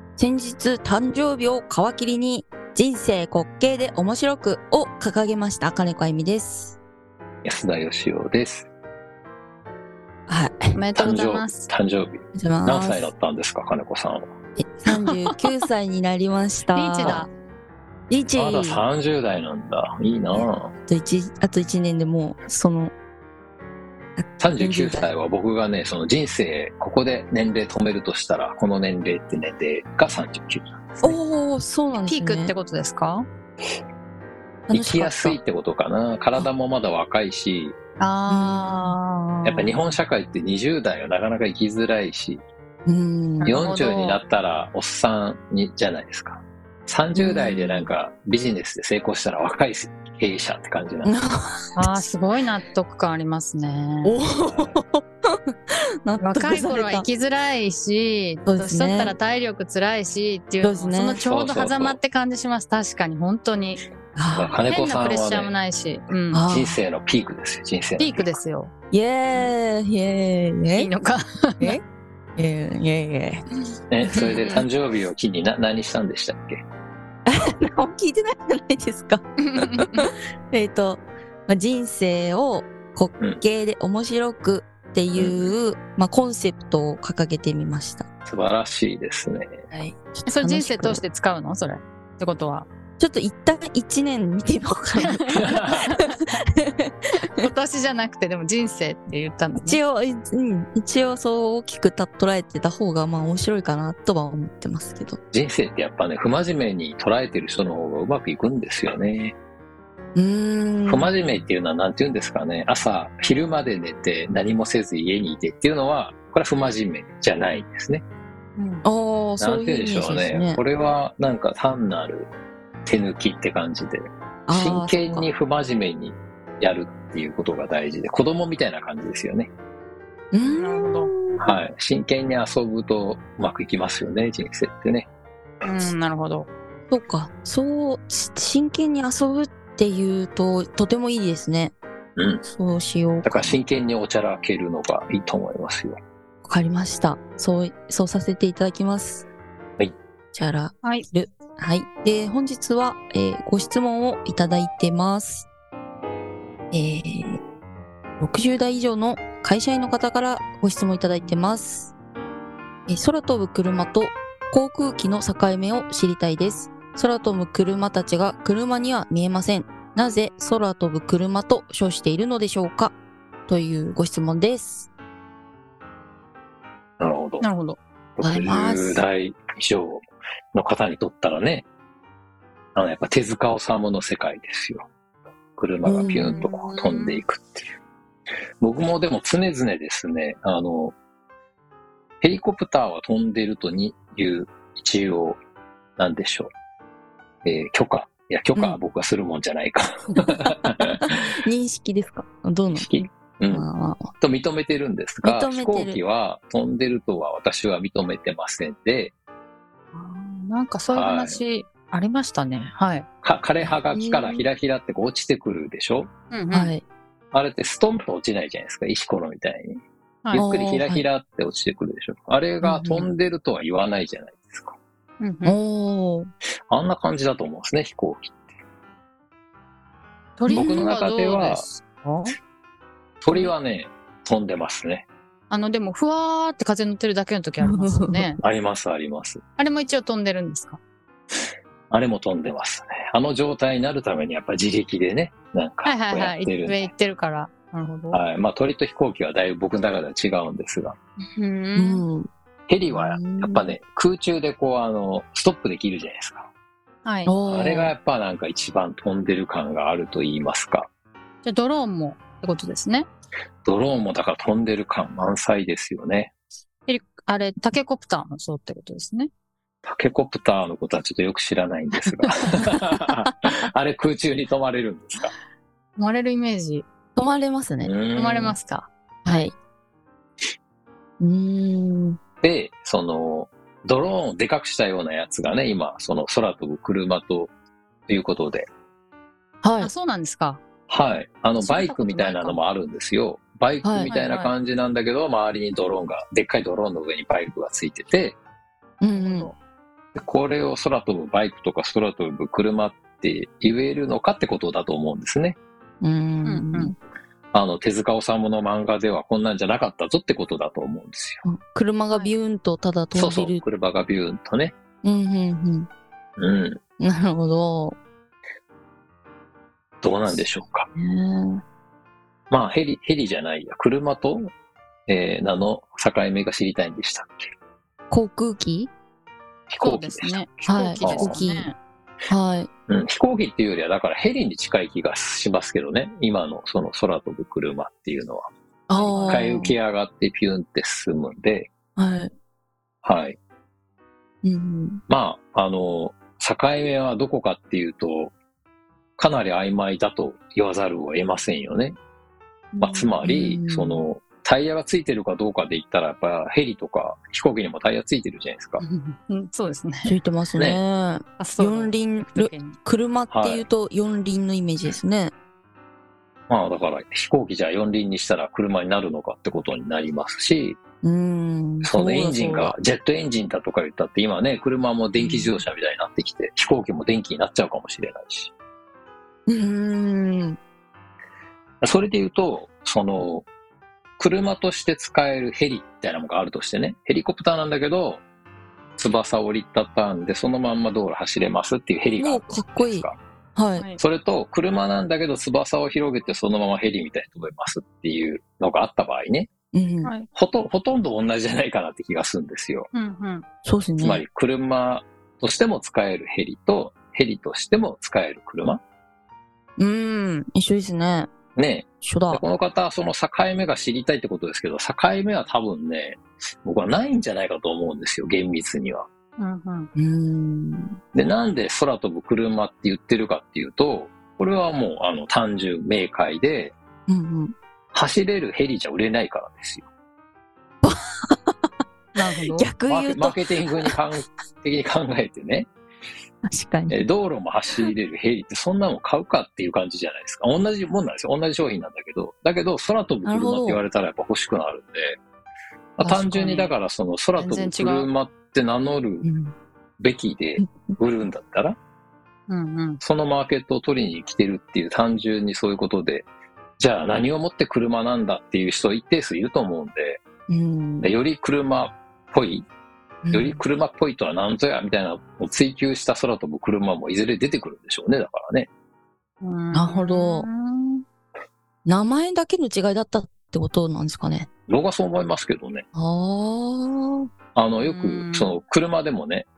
先日誕生日を皮切りに人生滑稽で面白くを掲げました金子あゆみです。安田義雄です。はい。おめでとう誕ござい生ます誕生日。おはようご何ざい歳まだったんですか、金子さんは。す。え39歳になりました。リーチだ。リーチまだ30代なんだ。いいなぁ。あと1、あと一年でもう、その、 39歳は僕がね、その人生、ここで年齢止めるとしたら、この年齢って年齢が39なんです、ね。おおそうなんですピね。ークってことですか楽しかった生きやすいってことかな。体もまだ若いし、あーやっぱ日本社会って20代はなかなか生きづらいし、うん。 なるほど40になったらおっさんにじゃないですか。30代でなんかビジネスで成功したら若い経営者って感じなんであーすごい納得感ありますねおー納得さ若れいた頃は生きづらいし、そうで年すね取ったら体力つらいしっていうのそそうですねのちょうど狭間って感じします確かに本当にあ金子変さなんプレッシャーはもね、ないし、うん、あー人生のピークですよ、人生のピークですよイエーイイエーイいいの かイエーイイエーイイエ ね、それで誕生日を機にな何したんでしたっけーイ聞いてないじゃないですか。えっ、と、まあ、人生を滑稽で面白くっていう、まあ、コンセプトを掲げてみました。素晴らしいで すね。はい。それ人生通して使うのそれってことはちょっと一旦一年見てみようか な。 今年じゃなくてでも人生って言ったの、ね、一応、うん、一応そう大きくた捉えてた方が、まあ面白いかなとは思ってますけど。人生ってやっぱね、不真面目に捉えてる人の方がうまくいくんですよね。うーん。不真面目っていうのは何て言うんですかね、朝、昼まで寝て何もせず家にいてっていうのは、これは不真面目じゃないんですね。うんおー、なそうんいてう言イうメージんでしですょうね。ねこ。れはなんか単なる手抜きって感じで、あー真剣にそっか不真面目にやるっていうことが大事で、子供みたいな感じですよね。うーん。なるほどはい。真剣に遊ぶとうまくいきますよね、人生ってね。うんなるほどそうか。そう、し真剣に遊ぶっていうと、とてもいいですね。うん。そうしようだから真剣におちゃらけるのがいいと思いますよ。わかりました。そう、そうさせていただきます。はい。じゃあら、はいはい。で、本日は、えーご質問をいただいてます。えー、60代以上の会社員の方からご質問いただいてます。えー空飛ぶ車と航空機の境目を知りたいです。空飛ぶ車たちが車には見えません。なぜ空飛ぶ車と称しているのでしょうかというご質問です。なるほどな。るほどほどありがとうございます60代以上の方にとったらね、あの、やっぱ手塚治虫の世界ですよ。車がピューンとこう飛んでいくっていう。僕もでも常々ですね、あの、ヘリコプターは飛んでるとにいう、一応、なんでしょう。えー許可。いや、許可は僕はするもんじゃないか。認識ですかどうなの式うん。まあと認めてるんですが、認めて飛る行機は飛んでるとは私は認めてませんで、なんかそういう話ありましたねはい、か枯れ葉が木からひらひらってこう落ちてくるでしょ、うんうんはい。あれってストンと落ちないじゃないですか、石ころみたいに。はいゆっくりひらひらって落ちてくるでしょ、あれが飛んでるとは言わないじゃないですか。うんうんおー。あんな感じだと思うんですね、飛行機。鳥僕のとか中でどうはですか鳥はね、飛んでますね。あのでもふわーって風に乗ってるだけの時ありますよ ねあります、あります。あれも一応飛んでるんですかあれも飛んでますね。あの状態になるためにやっぱ自力でね、なんかこはいうはいやはっいてるん上で。行ってるからなるほど、はい。まあ鳥と飛行機はだいぶ僕の中では違うんですが。ううんん。ヘリはやっぱね、空中でこう、あの、ストップできるじゃないですか。はいじおーあれがやっぱなんか一番飛んでる感があると言いますか。ゃあドローンもってことですねドローンもだから飛んでる感満載ですよね。ヘリあれタケコプターもそうってことですねタケコプターのことはちょっとよく知らないんです が。 あれ空中に飛ばれるんですか生まれるイメージ止まれますね。生飛。まれますすかはい。うーん。で、その、ドローンをでかくしたようなやつがね、今、その空飛ぶ車と、ということで。はいあ。そうなんですかはい。あの、そんバなイことクみたいなのもあるんですよ。バイクみたいな感じなんだけど、周りにドローンが、でっかいドローンの上にバイクがついてて、うんうん。でこれを空飛ぶバイクとか空飛ぶ車って言えるのかってことだと思うんですね。うんうんうんあの、手塚治虫の漫画ではこんなんじゃなかったぞってことだと思うんですよ。車がビューンとただ飛そんうそでう、る。車がビューンとね。うんうんうん。うん。なるほど。どうなんでしょうか。ねえまあ、ヘリ、ヘリじゃないや。車と、えー、なの境目が知りたいんでしたっけ航空機飛そ行う機でですした。ね。飛はい行機ですね。はい。うん、飛行機っていうよりは、だからヘリに近い気がしますけどね。今のその空飛ぶ車っていうのは。ああ。一回浮き上がってピュンって進むんで、はい。はい。うんまあ、あの、境目はどこかっていうと、かなり曖昧だと言わざるを得ませんよね。うん。まあ、つまりう、んそ、の、タイヤがついてるかどうかで言ったら、やっぱヘリとか飛行機にもタイヤついてるじゃないですか。うんそうですね。ついてますね。あ、そ 四輪、時る計に車っていうと四輪のイメージですね。まあ、だから飛行機じゃ四輪にしたら車になるのかってことになりますし、うん。そのうだエンジンが。ジェットエンジンだとか言ったって、今ね、車も電気自動車みたいになってきて、飛行機も電気になっちゃうかもしれないし。そうだうん。それで言うと、その、車として使えるヘリみたいなのがあるとしてね、ヘリコプターなんだけど、翼を折りたたんで、そのまんま道路走れますっていうヘリがあるとするじゃなでおすーはい。はいそれと、車なんだけど翼を広げてそのままヘリみたいに飛べますっていうのがあった場合ね、うん。はい。ほとほとんど同じじゃないかなって気がするんですよ。うんうん。そうですね。つまり、車としても使えるヘリと、ヘリとしても使える車。うん。一緒ですね。ね一緒えでだ。この方はその境目が知りたいってことですけど、境目は多分ね、僕はないんじゃないかと思うんですよ、厳密には。うんうん。うん。で、なんで空飛ぶ車って言ってるかっていうと、これはもう、あの、単純明快で、うんうん。走れるヘリじゃ売れないからですよ。なるほど。逆マー言ケうマーと、ケティングにかん 的に考えてね、確かに。えー道路も走れるヘリってそんなもん買うかっていう感じじゃないですか。同じもんなんですよ。同じ商品なんだけど。だけど、空飛ぶなる車ほってど言われたらやっぱ欲しくなるんで、まあ確かに単純にだからその空飛ぶ車って名乗るうん。べきで売るんだったら、うんうん。そのマーケットを取りに来てるっていう単純にそういうことで、じゃあ何をもって車なんだっていう人一定数いると思うんでうん。で、より車っぽい、うんより車っぽいとは何ぞやみたいなのを追求した空飛ぶ車もいずれ出てくるんでしょうね、だからね。なるほど名前だけの違いだったってことなんですかね。僕はそう思いますけどね。ああ。あの、ようく、んその、車でもね、